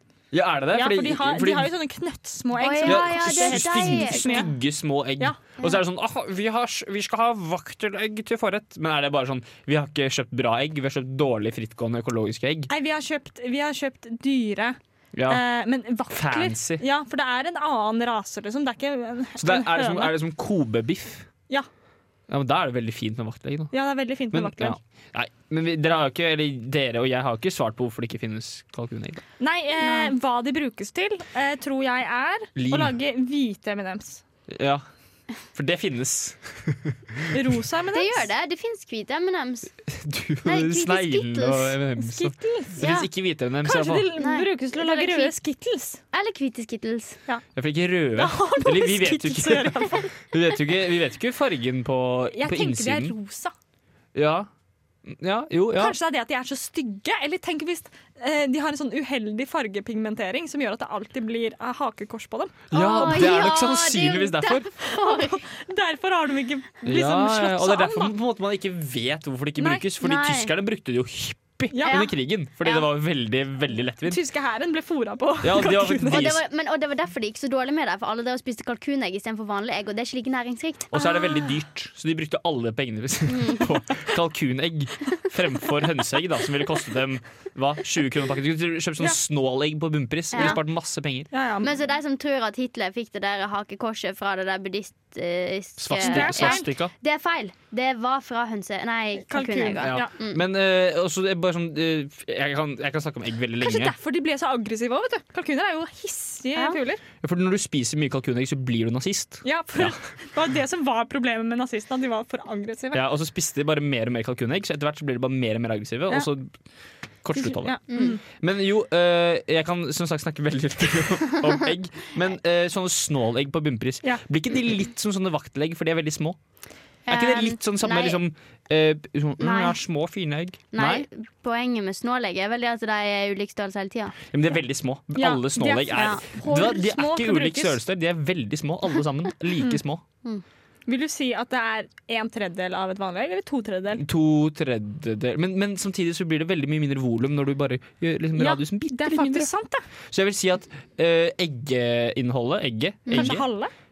Ja, er det det? Ja, for de har, fordi- de har jo sånne knøttsmå Å, egg. ja, som- Ja, ja, det er stygge, deg. stygge små egg. Ja. Og så er det sånn «Aha, vi, har, vi skal ha vaktelegg til forrett. Men er det bare sånn Vi har ikke kjøpt bra egg, vi har kjøpt dårlig frittgående økologiske egg. Nei, vi har kjøpt, vi har kjøpt dyre, Ja. eh, men vakler Fancy. Ja, for det er en annen rase, liksom. Det er ikke en, Så det er, en er, det som, høne. er det som kobebiff? Ja. Ja, men Da er det veldig fint med vaktelegg. Da. Ja, det er veldig fint med Men, ja. vakler. Nei, men vi, dere, har jo ikke, eller, dere og jeg har jo ikke svart på hvorfor det ikke finnes kalkunegg. Nei, eh, hva de brukes til, eh, tror jeg er Lim. å lage hvite M&M's. Ja. For det finnes. Rosa M&M's. Det gjør det. Det fins hvite M&Ms. Du, Nei, hvite Sneglene og Skittles. M&M's. og- Skittles. Det sånn. Ja. finnes ikke hvite M&M's. i hvert Kanskje fall. de Nei. brukes til å Det er lage litt røde fint. skittles. Eller hvite skittles. sånn, Jeg fikk ikke røde. Eller vi vet jo ikke. Vi vet jo ikke, vi vet jo ikke fargen på, Jeg på tenker de er innsiden. rosa. Ja. ja, jo, ja. Kanskje det er det at de er så stygge. Eller tenk hvis eh, de har en sånn uheldig fargepigmentering som gjør at det alltid blir eh, hakekors på dem. ja Å, ja, det er nok det er jo sannsynligvis derfor. Derfor har de ikke liksom, Ja, ja, slått og det er seg derfor an. da. på en måte, man ikke vet hvorfor det ikke Nei, brukes. Fordi nei. tyskerne brukte det jo hyppig Ja. under krigen, fordi Ja. det var veldig veldig lettvint. Tyske hæren ble fora på Ja, og de har kalkuner. faktisk- Og det, var, men, og det var derfor det gikk så dårlig med deg, for alle dere spiste kalkunegg istedenfor vanlig egg, og det er ikke like næringsrikt. Og så er det veldig dyrt, så de brukte alle pengene sine på kalkunegg fremfor hønseegg, da, som ville kostet dem hva, 20 kroner pakken. Du kunne kjøpt Ja. sånn snålegg på bunnpris, ville Ja. spart masse penger. Ja, ja. Men så de som tror at Hitler fikk det der hakekorset fra det der buddhistiske Svasti- Det er feil. Svastika. Det er feil. Det var fra hønse... Nei, Kalkun. kalkunegg. Ja. Ja. Men eh, også, det er bare sånn eh, jeg, kan, jeg kan snakke om egg veldig Kanskje lenge. derfor de ble så aggressive òg, vet du. Kalkuner er jo hissige Ja. fugler. For når du spiser mye kalkunegg, så blir du nazist. Ja, for Det var det som var problemet med nazistene, at de var for aggressive. Ja, og så spiste de bare mer og mer kalkunegg, så etter hvert så blir de bare mer og mer aggressive. Og så kortslutta det. Ja. Mm. Men jo, øh, jeg kan som sagt snakke veldig lite om, om egg. Men øh, sånne snålegg på bunnpris, Ja. blir ikke de litt som sånne vaktelegg, for de er veldig små? Er ikke Eh, det Um, litt sånn samme nei. liksom, øh, sånn, mm, Nei. ja, Små, fine egg? Eh, Nei, poenget med snålegg er vel det at de er ulik størrelse hele tida. Ja, men de er veldig små. Ja, alle de er snålegg er, små. Det var- De er Hårsmå ikke kan brukes. ulik Mm. størrelse, de er veldig små alle sammen. Like små. Vil du si at det er en tredjedel av et vanlig egg, eller to tredjedel? To tredjedeler men, men samtidig så blir det veldig mye mindre volum når du bare gjør liksom, Ja, radiusen bitte Det er litt mindre. faktisk sant, det. eh, Så jeg vil si at øh, eggeinnholdet, egget, Mm. Kanskje egget halve?